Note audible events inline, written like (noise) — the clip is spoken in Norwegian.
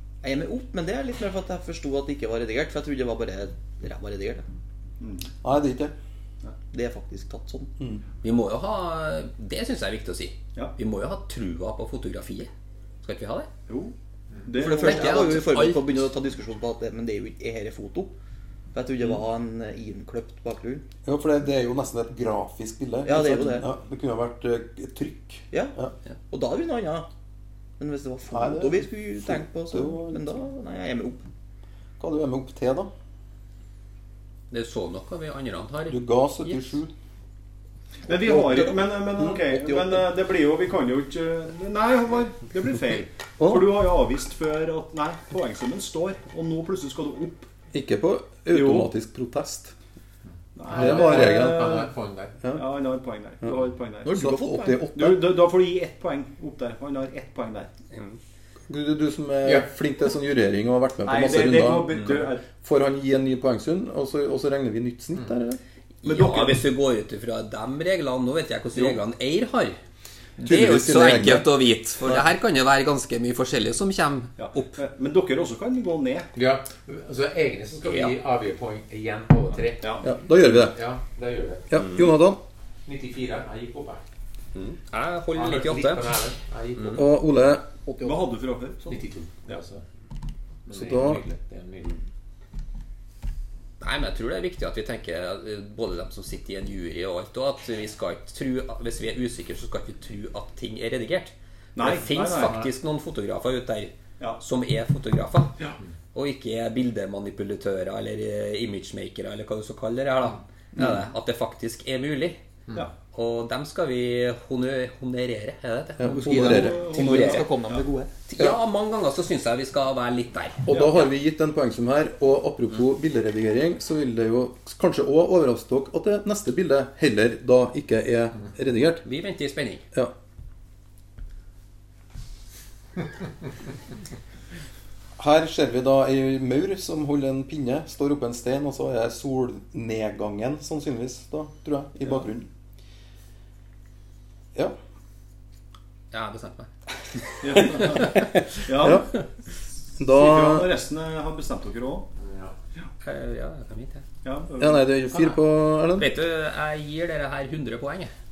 Jeg er med opp, men det er litt mer for at jeg forsto at det ikke var redigert. For jeg trodde det var bare ræva redigert. jeg. Nei, det er ikke det. Det er faktisk tatt sånn. Vi må jo ha Det syns jeg er viktig å si. Ja. Vi må jo ha trua på fotografiet. Skal ikke vi ha det? Jo. Mm. Det, For det første, jeg var jo Alt- forberedt på å begynne å ta diskusjon på at det, men det er jo ikke her er foto. For jeg trodde Mm. det var en eh, innkløpt bakgrunn. Ja, for det, det er jo nesten et grafisk bilde. Ja, det er jo det. Ja, det kunne ha vært eh, et trykk. Ja. Ja. Og da er det noe annet. Men hvis det var Nei, det- foto vi skulle tenke på, så foto- sånn. Men da Nei, jeg er med opp. Hva du er med opp til, da? Det er sånn noe vi andre har. Du ga 77. Men vi har ikke Men, men Mm, ok, men eh, det blir jo Vi kan jo ikke Nei, Håvard, det blir feil. For du har jo avvist før at Nei, poengsummen står, og nå plutselig skal du opp. Ikke på automatisk protest. Nei, Det var regelen. Han har et poeng der. Ja, han har et poeng der. Du har et poeng der. Når du Så har fått opp poeng. til åtte. Du, da, da får du gi ett poeng opp der. Han har ett poeng der. Du, du, du som er Ja. flink til sånn jurering og har vært med på Nei, masse det, det må runder. bytte her. Får han gi en ny poengsum, og, så- og så regner vi nytt snitt der? eller? Ja, hvis du går ut ifra de reglene Nå vet jeg hvordan reglene Eir har. Det er jo Tydeligvis ikke så sine egne. enkelt å vite, for det her kan jo være ganske mye forskjellig som kommer Ja. opp. Men dere også kan gå ned. Ja, så egentlig så skal vi Ja. avgi poeng igjen på tre. Ja. Ja, da gjør vi det. Ja, det gjør vi. Ja, Jonathan 94. Jeg gikk opp, jeg. Jeg Jeg holder hørte litt på den 98. her. Jeg gikk opp. og Ole. Hva hadde du fra før? Sånn. 92. Ja, så. Altså. Men Så det er da- nydelig. Det er nydelig. Nei, men jeg tror det er viktig at vi tenker, eh, både dem som sitter i en jury og alt, og at vi skal ikke tro, at- hvis vi er usikre, så skal vi ikke tro at ting er redigert. Nei, det finnes nei, nei, nei. faktisk noen fotografer ute der Ja. som er fotografer, og ikke er bildemanipulatører eller eh, imagemakere, eller hva du skal kalle det her, da. Ja, det, Mm. at det faktisk er mulig. Ja. Og dem skal vi honø- honorere, er det det? Ja, Gi dem- honorere. Tiden honorere. skal komme dem til gode. Ja, mange ganger så syns jeg vi skal være litt der. Og da har vi gitt en poengsum her. Og apropos bilderedigering, så vil det jo kanskje òg overraske dere at det neste bildet heller da ikke er redigert. Vi venter i spenning. Ja. (laughs) Her ser vi da ei maur som holder en pinne, står oppå en stein, og så er solnedgangen sannsynligvis da, tror jeg, i bakgrunnen. Ja. Jeg har bestemt meg. ja. Da Ifra når resten eh, har bestemt dere òg. Ja. Eh, Ja, det kan vi ikke. Ja, Ja, nei, det er jo fire på Erlend. Vet du, jeg gir dere her 100 poeng. jeg.